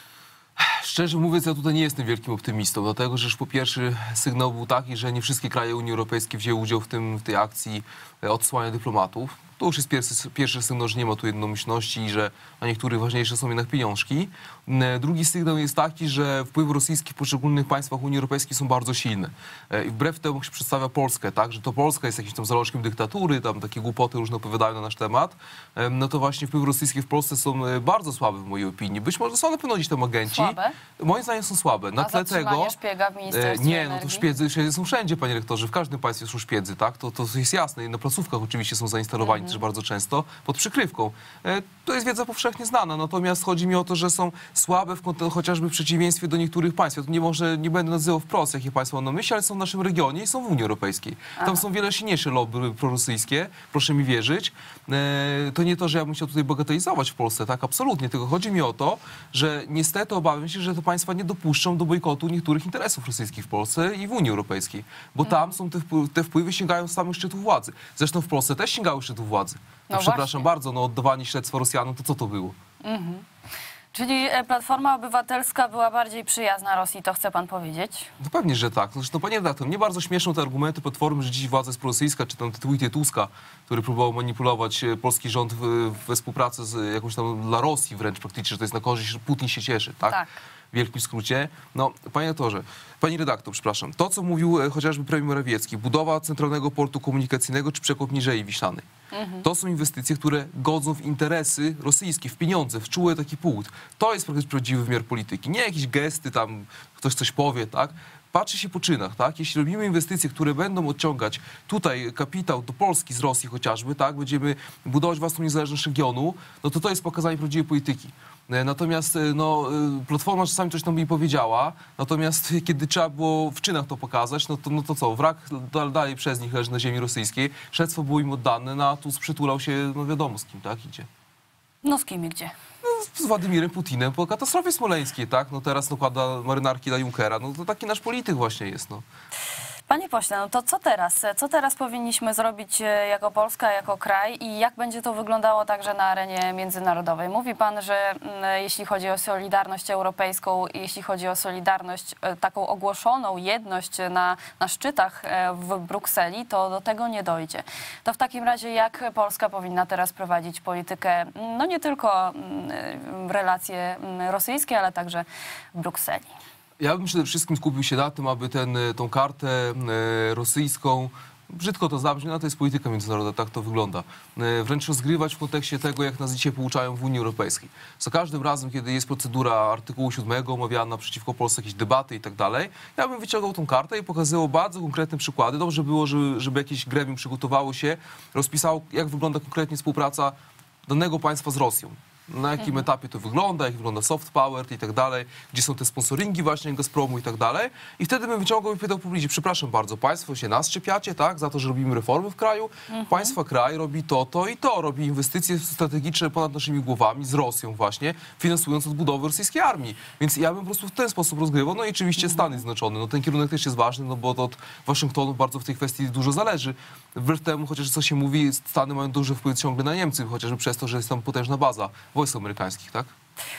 Szczerze mówiąc, ja tutaj nie jestem wielkim optymistą, dlatego że już po pierwsze sygnał był taki, że nie wszystkie kraje Unii Europejskiej wzięły udział w, tym, w tej akcji odsłania dyplomatów. To już jest pierwszy, pierwszy sygnał, że nie ma tu jednomyślności i że na niektórych ważniejsze są jednak pieniążki. Drugi sygnał jest taki, że wpływy rosyjskie w poszczególnych państwach Unii Europejskiej są bardzo silne. E, I wbrew temu, jak się przedstawia Polskę, tak, że to Polska jest jakimś tam zalążkiem dyktatury, tam takie głupoty różne opowiadają na nasz temat, e, no to właśnie wpływy rosyjskie w Polsce są e, bardzo słabe w mojej opinii. Być może są na pewno gdzieś tam agenci. Słabe? Moim zdaniem są słabe. Na A tle tego. szpiega w Ministerstwie Nie, no to szpiedzy szpiedzy są wszędzie, panie rektorze. W każdym państwie są szpiedzy, tak? To, to jest jasne. I na placówkach oczywiście są zainstalowani Mhm. Też bardzo często pod przykrywką. E, To jest wiedza powszechnie znana. Natomiast chodzi mi o to, że są słabe w chociażby w przeciwieństwie do niektórych państw. Ja tu nie może nie będę nazywał wprost, jakie państwa na myśli, ale są w naszym regionie i są w Unii Europejskiej. Tam są wiele silniejsze lobby prorosyjskie, proszę mi wierzyć. E, To nie to, że ja bym chciał tutaj bagatelizować w Polsce, tak? Absolutnie. Tylko chodzi mi o to, że niestety obawiam się, że te państwa nie dopuszczą do bojkotu niektórych interesów rosyjskich w Polsce i w Unii Europejskiej. Bo Mhm. tam są te, wpły- te wpływy sięgają samych szczytów władzy. Zresztą w Polsce też sięgały szczytów władzy. No, No przepraszam właśnie. bardzo, no oddawanie śledztwa Rosjanom, to co to było? Czyli e, Platforma Obywatelska była bardziej przyjazna Rosji, to chce pan powiedzieć? No pewnie, że tak. Zresztą, panie redaktor, mnie bardzo śmieszą te argumenty Platformy, że dziś władza jest prorosyjska, czy tam tweety Tuska, który próbował manipulować e, polski rząd w, we współpracy z jakąś tam dla Rosji wręcz praktycznie, że to jest na korzyść, że Putin się cieszy, tak? Tak. W wielkim skrócie. No, panie redaktorze, pani redaktor, przepraszam, to co mówił e, chociażby premier Morawiecki, budowa centralnego portu komunikacyjnego czy przekop Mierzei Wiślanej, to są inwestycje, które godzą w interesy rosyjskie, w pieniądze, w czuły taki punkt. To jest prawdziwy wymiar polityki. Nie jakieś gesty tam, ktoś coś powie, tak? Patrzy się po czynach, tak? Jeśli robimy inwestycje, które będą odciągać tutaj kapitał do Polski z Rosji chociażby, tak? Będziemy budować własną niezależność regionu, no to to jest pokazanie prawdziwej polityki. E, Natomiast e, no, e, Platforma czasami coś tam mi powiedziała, natomiast kiedy trzeba było w czynach to pokazać, no to, no to co, wrak dal- dalej przez nich leży na ziemi rosyjskiej, śledztwo było im oddane, no a tu przytulał się, no wiadomo z kim, tak, idzie. No z kim i gdzie? Z Władimirem Putinem po katastrofie smoleńskiej, tak, no teraz nakłada marynarki na Junckera, no to taki nasz polityk właśnie jest, no. Panie pośle, no to co teraz? Co teraz powinniśmy zrobić e, jako Polska, jako kraj i jak będzie to wyglądało także na arenie międzynarodowej? Mówi pan, że mm, jeśli chodzi o solidarność europejską, jeśli chodzi o solidarność e, taką ogłoszoną, jedność na, na szczytach e, w Brukseli, to do tego nie dojdzie. To w takim razie jak Polska powinna teraz prowadzić politykę, no nie tylko mm, relacje mm, rosyjskie, ale także w Brukseli? Ja bym przede wszystkim skupił się na tym, aby ten, e, tą kartę e, rosyjską, brzydko to zabrzmi, no to jest polityka międzynarodowa, tak to wygląda, e, wręcz rozgrywać w kontekście tego, jak nas dzisiaj pouczają w Unii Europejskiej. Za każdym razem, kiedy jest procedura artykułu 7 omawiana przeciwko Polsce, jakieś debaty i tak dalej, ja bym wyciągał tą kartę i pokazywał bardzo konkretne przykłady. Dobrze było, żeby, żeby jakieś gremium przygotowało się, rozpisało, jak wygląda konkretnie współpraca danego państwa z Rosją. Na jakim etapie to wygląda, jak wygląda soft power i tak dalej, gdzie są te sponsoringi właśnie Gazpromu i tak dalej. I wtedy bym wyciągał i pytał publicznie, przepraszam bardzo, państwo się nas czepiacie, tak, za to, że robimy reformy w kraju. Państwa kraj robi to, to i to, robi inwestycje strategiczne ponad naszymi głowami z Rosją właśnie, finansując odbudowę rosyjskiej armii. Więc ja bym po prostu w ten sposób rozgrywał. No i oczywiście Stany Zjednoczone, no ten kierunek też jest ważny, no bo od Waszyngtonu bardzo w tej kwestii dużo zależy. Wbrew temu, chociaż co się mówi, Stany mają duży wpływ ciągle na Niemcy, chociażby przez to, że jest tam potężna baza wojsk amerykańskich, tak?